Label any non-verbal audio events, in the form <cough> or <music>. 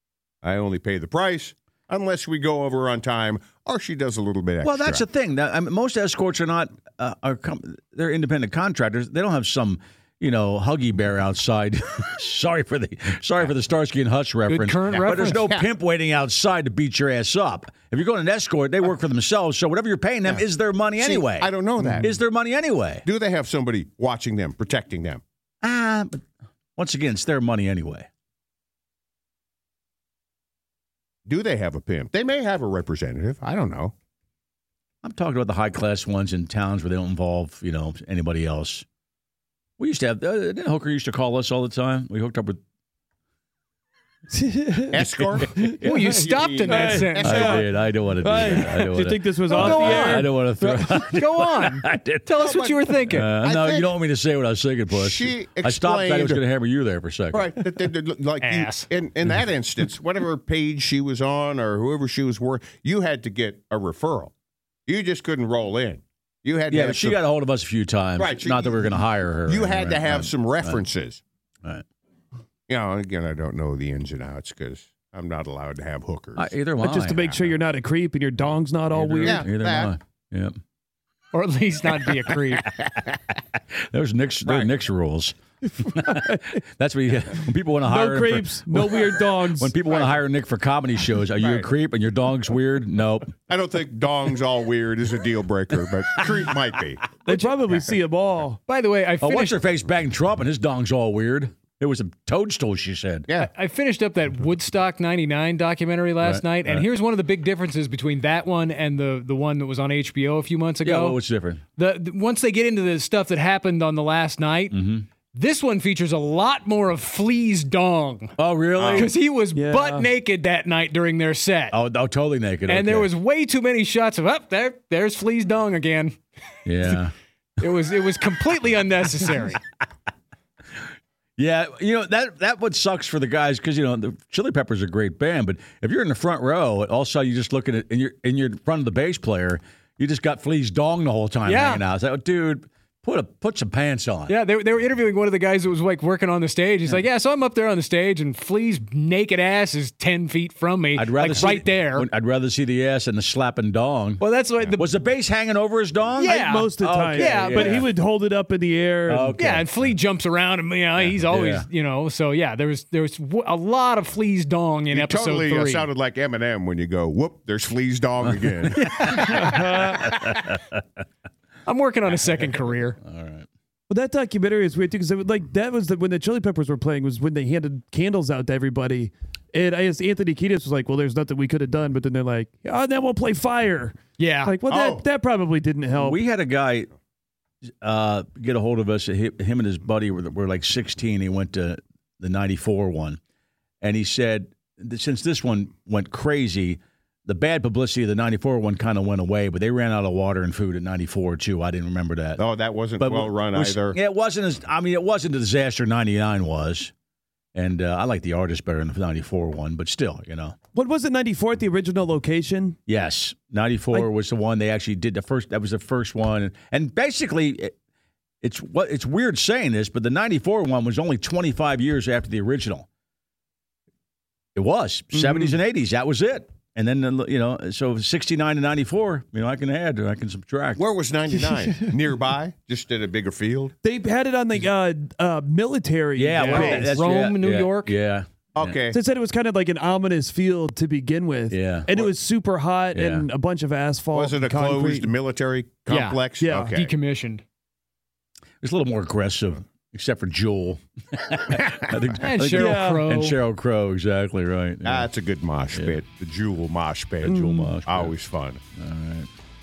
I only pay the price unless we go over on time or she does a little bit extra. Well, that's the thing. That, I mean, most escorts are not uh, are com- they're independent contractors. They don't have some you know huggy bear outside. <laughs> sorry for the sorry for the Starsky and Hutch reference. current but there's no reference. pimp waiting outside to beat your ass up. If you're going an escort, they work for themselves. So whatever you're paying them is their money See, anyway. I don't know that. Is their money anyway? do they have somebody watching them, protecting them? Ah, but once again, it's their money anyway. Do they have a pimp? They may have a representative. I don't <laughs> know. I'm talking about the high class ones in towns where they don't involve you know anybody else. We used to have. Uh, didn't Hooker used to call us all the time? We hooked up with <laughs> Escort? <laughs> Well, you stopped in that Hey. sentence. I did. I don't want to do Hey, that. I don't do want you to. <laughs> think this was Go off the on. air? I don't want to throw. Go on. <laughs> I did. Tell us what you were thinking. Uh, no, think you don't want me to say what I was thinking, Puss. she I stopped. I was explained- going to hammer you there for a second. Right. that they did, like you- Ass. in, in <laughs> that instance, whatever page she was on or whoever she was worth, you had to get a referral. You just couldn't roll in. You had to Yeah, have but she some- got a hold of us a few times. Right, she- Not that we were going to hire her. you Right, had to right, have right, some references. Right. You know, again, I don't know the ins and outs because I'm not allowed to have hookers. Uh, either But one. just to make sure you're not a creep and your dong's not all weird. Yeah, Either that. one. Yep. Or at least not be <laughs> a creep. There's Nick's. There are Right. Nick's rules. <laughs> That's what you, when people want to hire. No him for- <laughs> creeps, no weird <laughs> dogs. when people want to hire Nick for comedy shows, are you a Right. creep and your dog's weird? Nope. I don't think dong's all weird is a deal breaker, but creep <laughs> might be. they probably see them all. By the way, I Oh, what's finished, her face banging Trump and his dog's all weird? It was a toadstool, she said. Yeah. I finished up that Woodstock 99 documentary last Right, night, and right. here's one of the big differences between that one and the, the one that was on HBO a few months Yeah, ago. well, what's different? the, the- once they get into the stuff that happened on the last night, Mm-hmm. this one features a lot more of Flea's dong Oh, really? because he was Yeah. butt naked that night during their set, Oh, oh, totally naked. and there okay. was way too many shots of up there. There's Flea's dong again. yeah, It was it was <laughs> completely unnecessary. yeah. You know that that what sucks for the guys because you know the Chili Peppers are a great band, but if you're in the front row, all of a sudden you're just looking at and you're and you're in front of the bass player, you just got fleas dong the whole time Yeah. hanging out. It's like, dude, put a put some pants on. Yeah, they, they were interviewing one of the guys that was like working on the stage. He's like, yeah, so I'm up there on the stage, and Flea's naked ass is ten feet from me. I'd rather like, see right there. I'd rather see the ass and the slapping dong. well, that's like the was the bass hanging over his dong? Yeah. Most of the Okay, time. yeah, But yeah. he would hold it up in the air. and- Okay. Yeah, and Flea jumps around, and you know, he's always, Yeah. you know, so yeah, there was there was w- a lot of Flea's dong in You episode totally uh, three. sounded like Eminem when you go, whoop, there's <laughs> Flea's dong again. I'm working on <laughs> a second career. Well, that documentary is weird too because like that was the, when the Chili Peppers were playing was when they handed candles out to everybody, and I guess Anthony Kiedis was like, "Well, there's nothing we could have done," but then they're like, "Oh, then we'll play fire." Yeah, Like, well, Oh. that that probably didn't help. We had a guy uh, get a hold of us. Hi- Him and his buddy were, were like 16. He went to the 94 one. And he said, that since this one went crazy, the bad publicity of the 94 one kind of went away, but they ran out of water and food at 94 too. I didn't remember that. oh, that wasn't but well run was- either. Yeah, it wasn't as, I mean, it wasn't a disaster 99 was. And uh, I like the artist better than the 94 one, but still, you know. What was it? Ninety four at the original location. Yes, 94 was the one they actually did the first that was the first one. And basically it, it's what it's weird saying this, but the 94 one was only 25 years after the original. It was Mm-hmm. 70s and 80s, that was it. And then the- you know, so 69 to 94, you know, I can add, I can subtract. Where <laughs> was 99? Nearby? Just in a bigger field? They had it on the uh, uh, military. yeah, road. well, that's- Rome, yeah, New yeah, York. Yeah. Okay. They said it was kind of like an ominous field to begin with. Yeah. And it was super hot Yeah. and a bunch of asphalt. Was it and a concrete. closed military Yeah, complex? yeah, Okay. Decommissioned. It's a little more aggressive, except for Jewel. <laughs> I think- I And think- Cheryl yeah. Crow. And Cheryl Crow, exactly right. Ah, Yeah. That's a good mosh pit. The jewel mosh pit. Jewel mosh pit. Always fun.